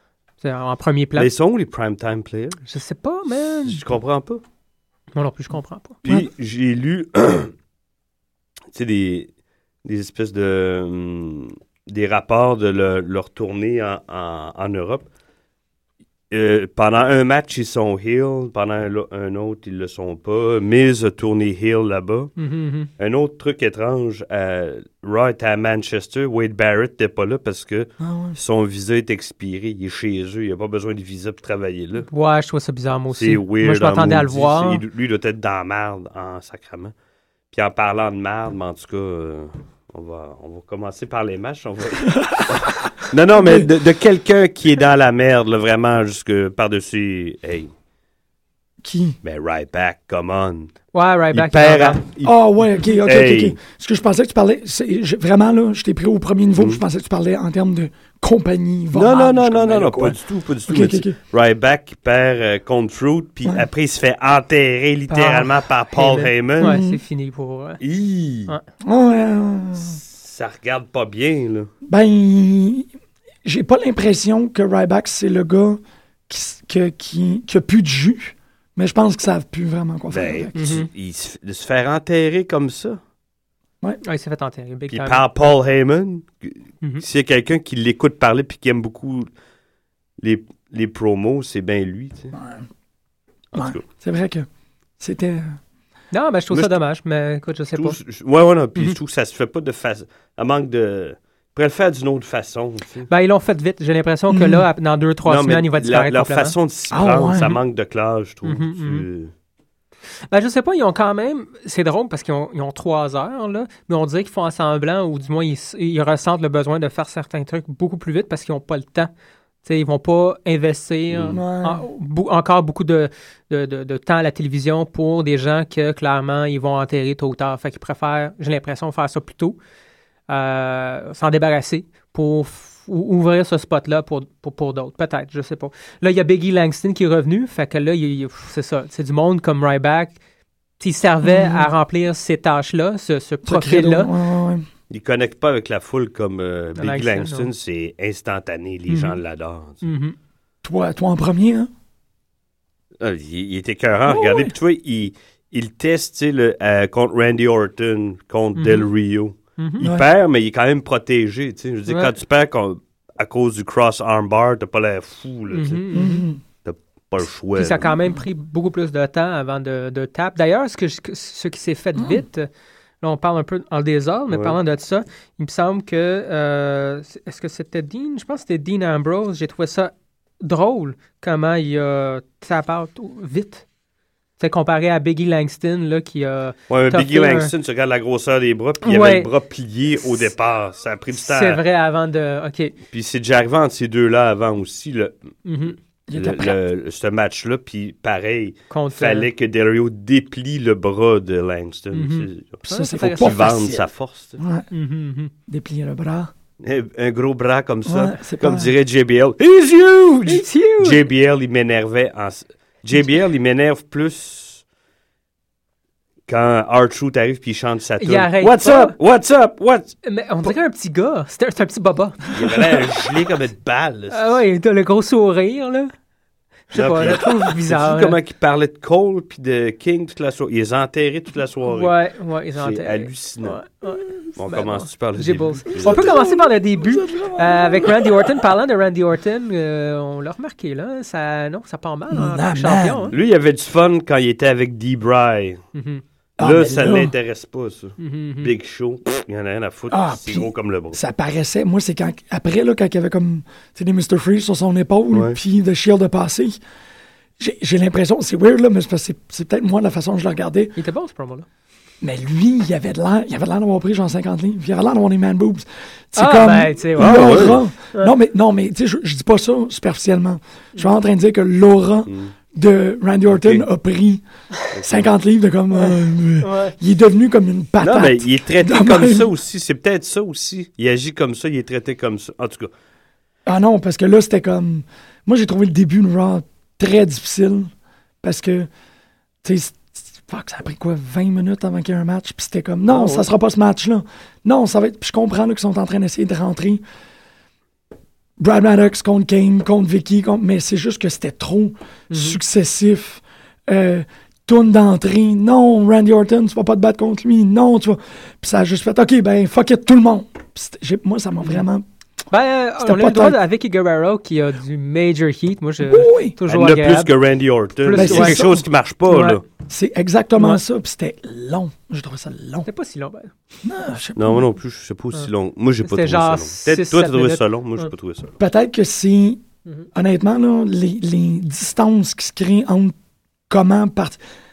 sais, en premier plan. Mais ils sont où les primetime players? Je sais pas, man. Je comprends pas. Moi non plus, je comprends pas. Puis j'ai lu, tu sais, des, des espèces de. hum, des rapports de le- leur tournée en, en- en Europe. Euh, pendant un match, ils sont heel. Pendant un, lo- un autre, ils le sont pas. Miz a tourné heel là-bas. Mhm, mhm. Un autre truc étrange, euh, Raw était à Manchester. Wade Barrett n'était pas là parce que Ah ouais. son visa est expiré. Il est chez eux. Il n'a pas besoin de visa pour travailler là. Ouais, je trouve ça bizarre, moi aussi. C'est weird. moi, je en m'attendais à le maudit. voir. C'est- Lui, il doit être dans la merde en sacrament. Puis en parlant de merde, mais en tout cas, euh, on, va, on va commencer par les matchs. on va- non, non, mais de, de quelqu'un qui est dans la merde, là, vraiment, jusque par-dessus. Hey. Qui? Ben, right back, come on. Ouais, right back. il perd là, à- là. il- Ah ouais, ok, ok, Hey. ok, ok. Ce que je pensais que tu parlais, c'est j'ai- vraiment là, je t'ai pris au premier niveau, je pensais que tu parlais en termes de compagnie. Mm-hmm. Non, volante, non, je non, non, connais non, non, quoi. pas du tout, pas du tout. Ok, mais ok, tu- ok. Ryback qui perd euh, contre Fruit, puis Ouais. après il se fait enterrer littéralement par Paul Heyman. Ouais, c'est fini pour. euh, Hi, Ouais. Ouais, euh, Ça regarde pas bien, là. ben, j'ai pas l'impression que Ryback, c'est le gars qui, s- que- qui, qui a plus de jus, mais je pense qu'ils savent plus vraiment quoi faire. Ben, avec. tu- il se- de se faire enterrer comme ça. Ouais, Ah, il s'est fait enterrer. Big Puis time. par Paul Heyman, que- Mhm. s'il y a quelqu'un qui l'écoute parler puis qui aime beaucoup les, les promos, c'est bien lui. tu sais. En Ouais. tout cas, C'est vrai que c'était. Non, mais je trouve Moi, ça je- dommage, mais écoute, je sais je pas. trouve- je- ouais, ouais, non, puis Mhm. je trouve que ça se fait pas de façon. À manque de. On pourrait le faire d'une autre façon. tu sais. Ben, ils l'ont fait vite. J'ai l'impression que Mhm. là, ap- dans deux, trois Non, mais semaines, il va la- disparaître. Leur complètement. façon de s'y Ah, prendre, ouais. ça manque de classe, je trouve. Mhm, Tu- Ben, je sais pas, ils ont quand même. C'est drôle parce qu'ils ont, ils ont trois heures, là, mais on dirait qu'ils font un semblant ou du moins ils, s- ils ressentent le besoin de faire certains trucs beaucoup plus vite parce qu'ils n'ont pas le temps. Tu sais, ils vont pas investir Ouais. en- bou- encore beaucoup de, de, de- de temps à la télévision pour des gens que clairement ils vont enterrer tôt ou tard. Fait qu'ils préfèrent, j'ai l'impression, faire ça plus tôt. euh, s'en débarrasser pour ou- ouvrir ce spot-là pour, pour, pour d'autres, peut-être, je sais pas. Là, il y a Biggie Langston qui est revenu, fait que là, il- il- pff, c'est ça, c'est du monde comme Ryback qui servait Mhm. à remplir ces tâches-là, ce, ce credo, profil-là. ouais, ouais, ouais. Il connecte pas avec la foule comme euh, Big Langston, Langston. non. C'est instantané. Les Mhm. gens l'adorent. Mhm. Toi, toi en premier, hein? Euh, Il, il est écœurant. Regardez, puis tu vois, il, il teste tu sais, le, euh, contre Randy Orton, contre Mhm. Del Rio. Mhm. Il Ouais. perd, mais il est quand même protégé. tu sais. Je veux dire, Ouais. quand tu perds con- à cause du cross armbar, t'as pas l'air fou. là, tu sais. Mhm, mhm. T'as pas le choix. Puis ça a là. quand même pris beaucoup plus de temps avant de, de taper. D'ailleurs, ce, que je- ce qui s'est fait vite, là, on parle un peu en désordre, mais Ouais. parlant de ça, il me semble que. euh, c'est- Est-ce que c'était Dean Je pense que c'était Dean Ambrose. J'ai trouvé ça drôle comment il a tapé out vite. C'est comparé à Biggie Langston, là, qui a. Ouais, mais tapé Biggie un- Langston, tu regardes la grosseur des bras, puis il Ouais. avait le bras plié au départ. Ça a pris du temps. C'est vrai avant de. euh, OK. Puis c'est déjà arrivé entre ces deux-là avant aussi. Le, Mhm. Il le- était prêt. le- ce match-là, puis pareil, il Contre, fallait que Del Rio déplie le bras de Langston. Mhm. C'est- Puis ça, c'est faut pas qu'il vende facile. sa force. tu sais. Ouais. Mhm, mhm. Déplier le bras. Un- Un gros bras comme ça. Ouais, c'est comme pas- dirait JBL. He's huge! It's huge! JBL, il m'énervait. En... JBL, il m'énerve plus quand R-Truth arrive puis il chante sa Il tune. arrête What's pas. up? What's up? What's... Mais on dirait un petit gars. C'était c'était un petit baba. Il avait l'air gelé comme une balle. là. Ah ouais, t'as le gros sourire, là. Je sais Là, pas, puis je là, le trouve bizarre. sais-tu comment il parlait de Cole puis de King toute la soirée? Il les a enterrés toute la soirée. Ouais, ouais, ils ont C'est enterré. hallucinant. Ouais, ouais. On Ben commence tu par le J'ai début? beau- On peut commencer par le début euh, avec Randy Orton. Parlant de Randy Orton, euh, on l'a remarqué là, ça, non, ça part mal en Ah, tant que champion. hein. Lui, il avait du fun quand il était avec D. Bry. Mhm. Ah, Là, mais ça là- ne l'intéresse pas, ça. Mhm, mhm. Big Show, pff, il y en a rien à foutre. Ah, c'est puis gros comme le bras. Ça paraissait, moi, c'est quand, après, là, quand il y avait comme, tu sais, des Mr. Freeze sur son épaule, Ouais. puis The Shield a passé, j'ai j'ai l'impression, c'est weird, là, mais c'est parce que c'est c'est peut-être moi, la façon dont je le regardais, Il était bon ce promo là. mais lui, il avait de l'air, il avait de l'air d'avoir pris genre 50 livres, il avait l'air d'avoir des man boobs. C'est Ah, comme, ben, tu sais, ouais. l'aura, non, mais, non, mais, tu sais, je, je dis pas ça superficiellement. Je suis en train de dire que l'aura de Randy Orton Mm. Ok. a pris 50 livres de comme, euh, il est devenu comme une patate. Non, mais il est traité De comme même. ça aussi. C'est peut-être ça aussi. Il agit comme ça, il est traité comme ça. En tout cas, Ah non, parce que là, c'était comme. Moi, j'ai trouvé le début de Raw très difficile. Parce que. Tu sais, c'est- c'est- fuck, ça a pris quoi, 20 minutes avant qu'il y ait un match? Puis c'était comme. Non, Ah ouais. ça sera pas ce match-là. Non, ça va être. Puis je comprends là, qu'ils sont en train d'essayer de rentrer. Brad Maddox contre Kane, contre Vicky, contre- mais c'est juste que c'était trop Mhm. successif. Euh, tourne d'entrée. Non, Randy Orton, tu vas pas te battre contre lui. Non, tu vas. Puis ça a juste fait, OK, ben, fuck it, tout le monde. Puis c'était- j'ai- moi, ça m'a vraiment. Ben, euh, C'était on a pas le droit tant- à Vicky Guerrero qui a du major heat. Moi, je Oui. euh, toujours il a plus agréable. que Randy Orton. Plus- c'est ouais. quelque chose qui marche pas, Ouais. là. C'est exactement Ouais. ça. Puis c'était long. Je trouvais ça long. C'était pas si long. ben. Ah, je sais Non, pas. moi non plus, je sais pas aussi long. Moi, j'ai pas Ah. C'était trouvé genre ça long. Peut-être six, toi, t'as sept trouvé ça minutes. long. Moi, j'ai Ouais. pas trouvé ça long. Peut-être que c'est. Mm-hmm. Honnêtement, là, les, les distances qui se créent entre comment partent.